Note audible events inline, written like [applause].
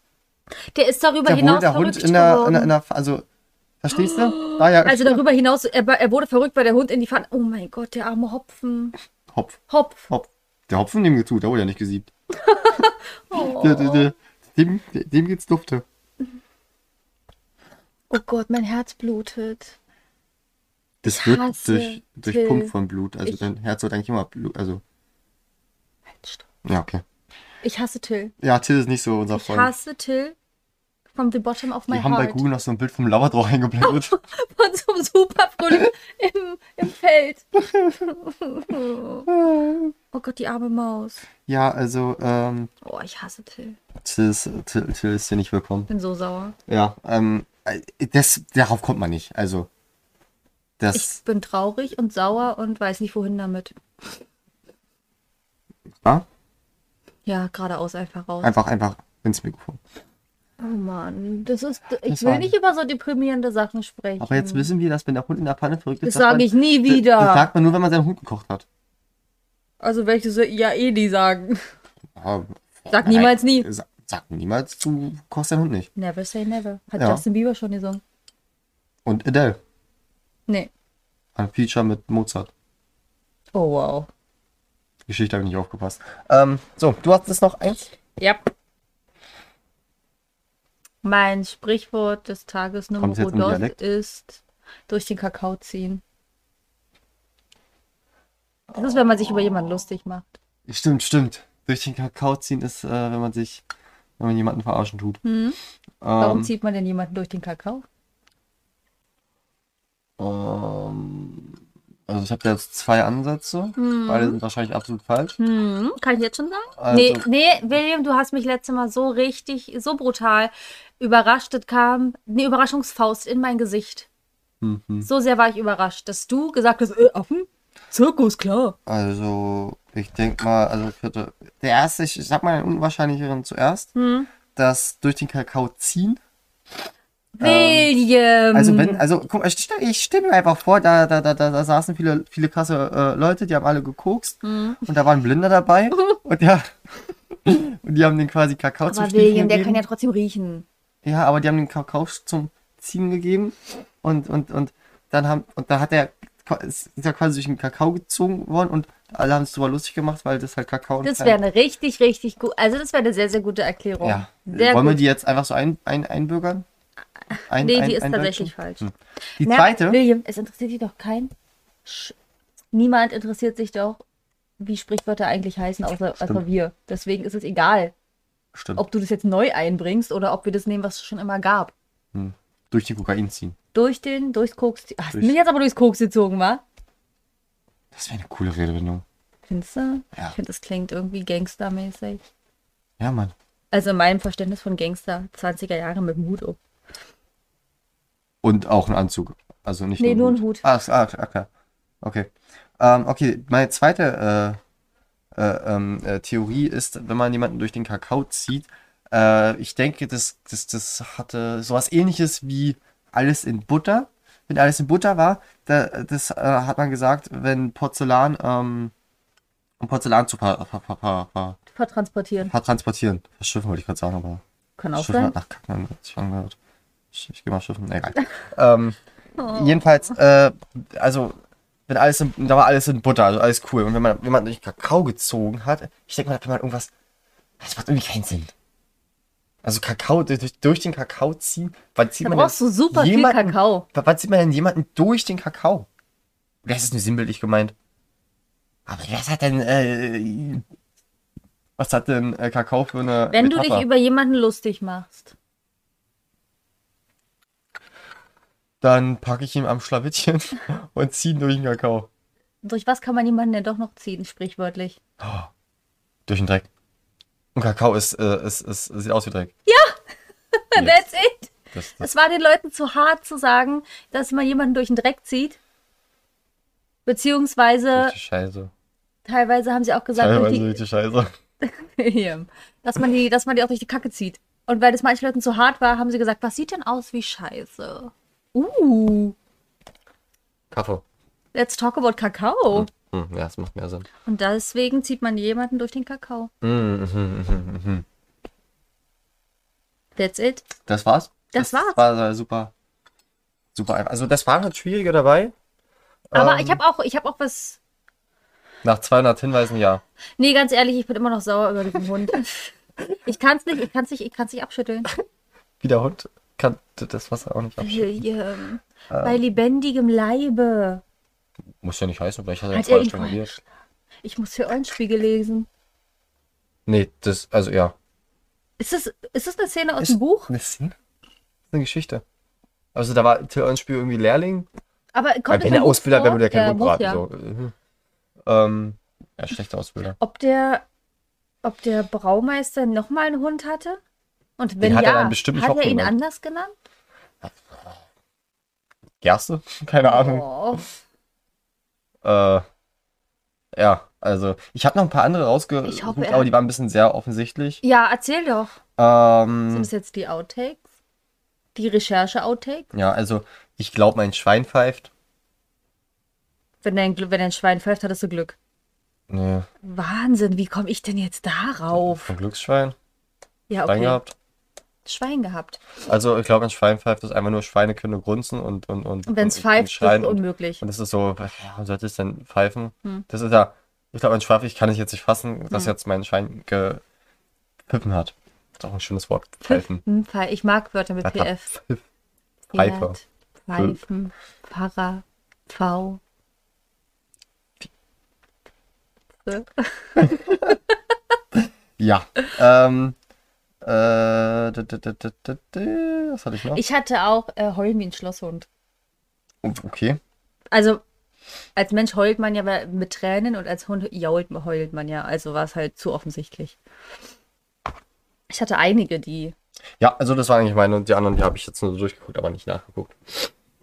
Der ist darüber der hinaus wurde der verrückt Hund in der, in geworden. der, in der, also, verstehst du? Da ja, also darüber hinaus, er, war- er wurde verrückt, weil der Hund in die Pfanne. Oh mein Gott, der arme Hopfen. Hopf, Hopf. Hopf. Der Hopfen dem geht's gut, der wurde ja [laughs] nicht gesiebt. Der- der- der- dem, dem geht's dufte. Oh Gott, mein Herz blutet. Das Ich wird hasse durch, durch Till. Pump von Blut. Also, Ich- dein Herz wird eigentlich immer Blut. Also, Mensch, stopp. ja, okay. Ich hasse Till. Ja, Till ist nicht so unser Ich Freund. hasse Till. From the bottom of my Die haben bei heart. Google noch so ein Bild vom [laughs] Labrador eingeblendet. Von so einem Superfrühling im, im Feld. oh Gott, die arme Maus. ja, also, ähm, Oh, ich hasse Till. Till ist, Till, Till ist hier nicht willkommen. Bin so sauer. Ja, ähm, das, darauf kommt man nicht. Also, Ich das bin traurig und sauer und weiß nicht, wohin damit. war Ja, geradeaus einfach raus. einfach, einfach ins Mikrofon. Oh Mann, das ist. Ich Das will war- nicht über so deprimierende Sachen sprechen. Aber jetzt wissen wir, dass wenn der Hund in der Pfanne verrückt Mhm. Das sagt sage man- ich nie das- Das wieder. sagt man nur, wenn man seinen Hund gekocht hat. Also welche so, ja eh nie sagen. Ja, Sag niemals nie. Sag, sag niemals, du kochst deinen Hund nicht. Never say never. Hat Ja. Justin Bieber schon gesungen? Und Adele, Nee. ein Feature mit Mozart. Oh wow. Geschichte habe ich nicht aufgepasst. Ähm, so, du hast jetzt noch eins. Ja. Mein Sprichwort des Tages Nummer Kommt's jetzt im dos Dialekt? ist durch den Kakao ziehen. Das ist, wenn man sich über jemanden lustig macht. Hm. Stimmt, stimmt. Durch den Kakao ziehen ist, äh, wenn man sich, wenn man jemanden verarschen tut. Warum zieht man denn jemanden durch den Kakao? Ähm, also ich habe da jetzt zwei Ansätze. Beide sind wahrscheinlich absolut falsch. Hm, kann ich jetzt schon sagen? Also- nee, nee, William, du hast mich letztes Mal so richtig, so brutal überrascht. Es kam eine Überraschungsfaust in mein Gesicht. Mhm. So sehr war ich überrascht, dass du gesagt hast, äh, Affen? Zirkus, klar. Also ich denke mal, also ich würde, der erste, ich ich sag mal den unwahrscheinlicheren zuerst, Hm. das durch den Kakao ziehen. William! Ähm, Also wenn, also guck, mal, ich stell- ich stelle mir einfach vor, da, da, da, da, da saßen viele, viele krasse äh, Leute, die haben alle gekokst Hm. und da war ein Blinder [laughs] dabei und der, [laughs] und die haben den quasi Kakao zum Aber Stechen William, der gegeben. kann ja trotzdem riechen. Ja, aber die haben den Kakao zum Ziehen gegeben und und und dann haben und da hat er ist ja quasi durch den Kakao gezogen worden und alle haben es drüber lustig gemacht, weil das halt Kakao und Das kein- wäre eine richtig, richtig gut. Also, das wäre eine sehr, sehr gute Erklärung. ja. Sehr Wollen wir gut. die jetzt einfach so ein, ein, einbürgern? Ein, nee, ein- die ist eindeutschen? tatsächlich falsch. Die Na, zweite, William, es interessiert dich doch kein. Sch Niemand interessiert sich doch, wie Sprichwörter eigentlich heißen, außer, außer wir. Deswegen ist es egal, stimmt, ob du das jetzt neu einbringst oder ob wir das nehmen, was es schon immer gab. durch den Kokain ziehen. Durch den, durchs Koks. Hast du Durch- mich jetzt aber durchs Koks gezogen, wa? Das wäre eine coole Redewendung. Findest du? Ja. Ich finde, das klingt irgendwie gangstermäßig. Ja, Mann. Also in meinem Verständnis von Gangster, 20er Jahre mit dem Hut auf. Und auch ein Anzug. Also nicht Nee, nur nur ein ein Hut. Ah, ist- ah, klar, klar. Okay. Ähm, okay, meine zweite äh, äh, ähm, äh, Theorie ist, wenn man jemanden durch den Kakao zieht, äh, ich denke, das, das, das hatte sowas ähnliches wie alles in Butter. Wenn alles in Butter war, da, das äh, hat man gesagt, wenn Porzellan, ähm, um Porzellan zu ver, ver, ver, ver, ver, Vertransportieren. ver transportieren, verschiffen wollte ich gerade sagen, aber Kann auch Schiffen sein. hat nach Kacken angehört. Ich, fang mal- ich, ich gehe mal [laughs] schiffen. Egal. ähm, Oh. Jedenfalls, äh, also, wenn alles in, da war alles in Butter, also alles cool. Und wenn man, wenn man durch Kakao gezogen hat, ich denke mal, da kann man irgendwas. Das macht irgendwie keinen Sinn. Also Kakao, durch, durch den Kakao ziehen, wann zieht Da man brauchst denn du super viel jemanden- Kakao. wa- Wann zieht man denn jemanden durch den Kakao? Das ist nur sinnbildlich gemeint. Aber was hat denn, äh, was hat denn äh, Kakao für eine Wenn du dich Metapher? über jemanden lustig machst. Dann packe ich ihn am Schlawittchen [laughs] und ziehe ihn durch den Kakao. Durch was kann man jemanden denn doch noch ziehen, [laughs] sprichwörtlich? Durch den Dreck. Und Kakao ist, äh, ist, ist, sieht aus wie Dreck. That's it. Das, das, Es war den Leuten zu hart zu sagen, dass man jemanden durch den Dreck zieht. Beziehungsweise richtig scheiße. teilweise haben sie auch gesagt, durch [laughs] Teilweise richtig scheiße. die, Ja. dass, man die, dass man die auch durch die Kacke zieht. Und weil das manchen Leuten zu hart war, haben sie gesagt, was sieht denn aus wie Scheiße? Uh, Kaffee. let's talk about Kakao. Hm, ja, das macht mehr Sinn. Und deswegen zieht man jemanden durch den Kakao. Mhm. That's it. Das war's? Das war's. war äh, super. Super einfach. Also das waren halt schwierige dabei. Aber Ähm, ich habe auch, ich hab auch was. Nach 200 Hinweisen, ja. Nee, ganz ehrlich, ich bin immer noch sauer über diesen Hund. [laughs] Ich kann's nicht, ich kann's nicht, ich kann's nicht abschütteln. Wie der Hund kann das Wasser auch nicht ab. William, ähm, Ah. bei lebendigem Leibe. Muss ja nicht heißen, vielleicht hat er Hat zwei er ihn Stunden probiert. Ich muss für Eulenspiegel lesen. Nee, das, also ja. Ist das, ist das eine Szene aus Ist- dem Buch? Eine Szene? Das ist eine Geschichte. Also da war Till Eulenspiel irgendwie Lehrling. Aber kommt wenn der der Ausbilder wäre, würde er keinen kein Hund braten. So. Mhm. Ähm, ja, schlechter Ausbilder. Ob der, ob der Braumeister nochmal einen Hund hatte? Und wenn Den hat er ja, dann bestimmt nicht hat er ihn hochgenommen. anders genannt? Gerste? [laughs] Keine Ahnung. Oh. Äh, ja, also ich habe noch ein paar andere Ich rausgesucht, hoffe, er- aber die waren ein bisschen sehr offensichtlich. Ja, erzähl doch. Sind Ähm, das jetzt die Outtakes? Die Recherche-Outtakes? ja, also ich glaube, mein Schwein pfeift. Wenn dein, Gl- wenn dein Schwein pfeift, hattest du Glück. Nee, Wahnsinn, wie komme ich denn jetzt darauf? ein Glücksschwein. Ja, Schwein okay. gehabt. Schwein gehabt. Also ich glaube, mein Schwein pfeift ist einfach nur Schweine können grunzen und und und. Und wenn es pfeift, ist es schreien und, unmöglich. Hm. Und das ist so, ja, warum sollte es denn pfeifen? Das ist ja, ich glaube, ein Schwaf, ich kann es jetzt nicht fassen, dass jetzt mein Schein gepippen hat. Ist auch ein schönes Wort. [laughs] Pfeifen. Pfiffen, Hm, Pfei- ich mag Wörter mit PF. Pfiff. Pfeifer. Pferd, Pfeifen, Pfarrer, V. Ja. ähm, Äh, d- d- d- d- d- d- was hatte ich noch? Ich hatte auch äh, Heulen wie ein Schlosshund. Oh, Okay. Also, als Mensch heult man ja bei- mit Tränen und als Hund jault, heult man ja. Also war es halt zu offensichtlich. Ich hatte einige, die. Ja, also das war eigentlich meine und die anderen, die habe ich jetzt nur so durchgeguckt, aber nicht nachgeguckt.